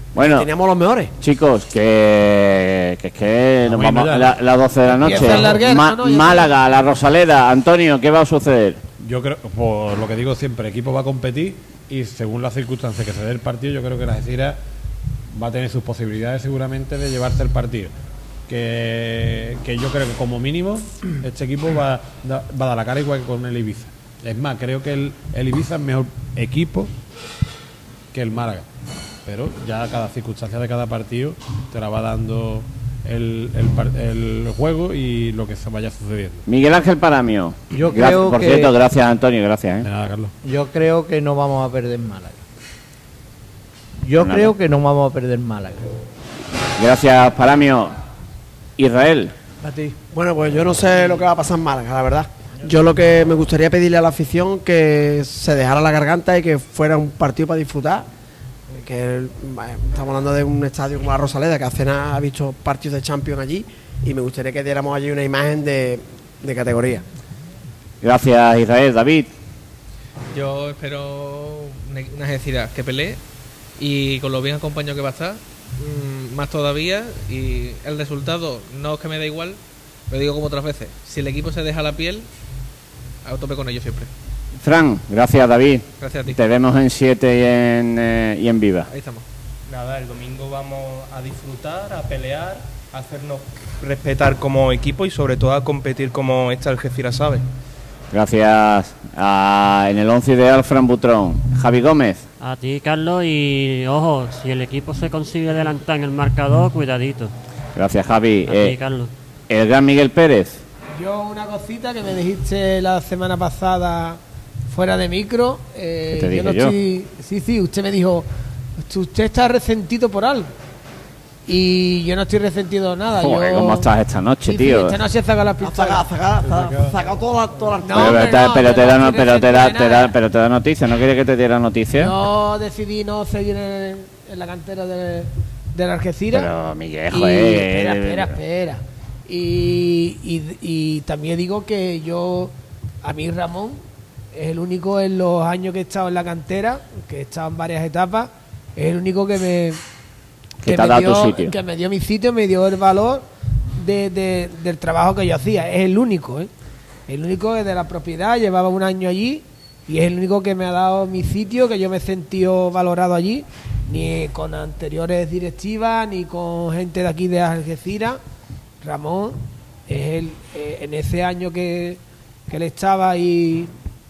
Bueno, Teníamos los mejores. chicos, que, que es que nos vamos a la- las 12 de la noche. Málaga, la Rosaleda. Antonio, ¿qué va a suceder? Yo creo, por lo que digo siempre, el equipo va a competir y según las circunstancias que se dé el partido, yo creo que la Algeciras va a tener sus posibilidades seguramente de llevarse el partido. Que, que yo creo que como mínimo este equipo va, da- va a dar la cara igual que con el Ibiza. Es más, creo que el, el Ibiza es mejor equipo que el Málaga. Pero ya cada circunstancia de cada partido te la va dando el, el juego y lo que se vaya sucediendo. Miguel Ángel Paramio. Yo Gra- creo Por que- cierto, gracias Antonio, gracias. De ¿eh? nada, Carlos. Yo creo que no vamos a perder Málaga. Yo Nada. creo que no vamos a perder Málaga. Gracias Paramio. Israel. A ti. Bueno, pues yo no sé lo que va a pasar en Málaga, la verdad. Yo lo que me gustaría pedirle a la afición que se dejara la garganta y que fuera un partido para disfrutar. Que estamos hablando de un estadio como la Rosaleda, que hace nada ha visto partidos de Champions allí, y me gustaría que diéramos allí una imagen de, de categoría. Gracias Israel. David. Yo espero una, Algeciras que pelee y con lo bien acompañado que va a estar, mm, más todavía. Y el resultado no es que me da igual, lo digo como otras veces. Si el equipo se deja la piel, a tope con ellos siempre. Fran. Gracias David. Gracias a ti. Te vemos en 7 y en, eh, y en Viva. Ahí estamos. Nada, el domingo vamos a disfrutar, a pelear, a hacernos respetar como equipo y sobre todo a competir como esta Algeciras sabe. Gracias. a- en el 11 ideal, Fran Butrón. Javi Gómez. a ti Carlos y ojo, si el equipo se consigue adelantar en el marcador, cuidadito. Gracias Javi. A Eh, ti Carlos. el gran Miguel Pérez. Yo una cosita que me dijiste la semana pasada fuera de micro. eh, ¿Qué te yo no yo? estoy- sí, sí, usted me dijo, usted está resentido por algo. Y yo no estoy resentido de nada. Joder, yo... ¿cómo estás esta noche, Sí, tío? sí, esta noche he sacado las pistolas. sacado todas las todas las- No, pero, te, no, pero te pero da, no no- pero te da, te pero te da noticias. ¿No quiere que te diera noticias? Yo decidí no seguir en, en la cantera de, de la Algeciras. Pero, Miguel, Y- joder. espera, espera, espera. Y, y- y también digo que yo, a mí Ramón, es el único en los años que he estado en la cantera, que he estado en varias etapas, es el único que me, Que ha me dio, que me dio mi sitio, me dio el valor de, de- del trabajo que yo hacía. Es el único, ¿eh? El único es de la propiedad, llevaba un año allí y es el único que me ha dado mi sitio, que yo me he sentido valorado allí, ni con anteriores directivas, ni con gente de aquí de Algeciras. Ramón es el, eh, en ese año que, que él estaba y,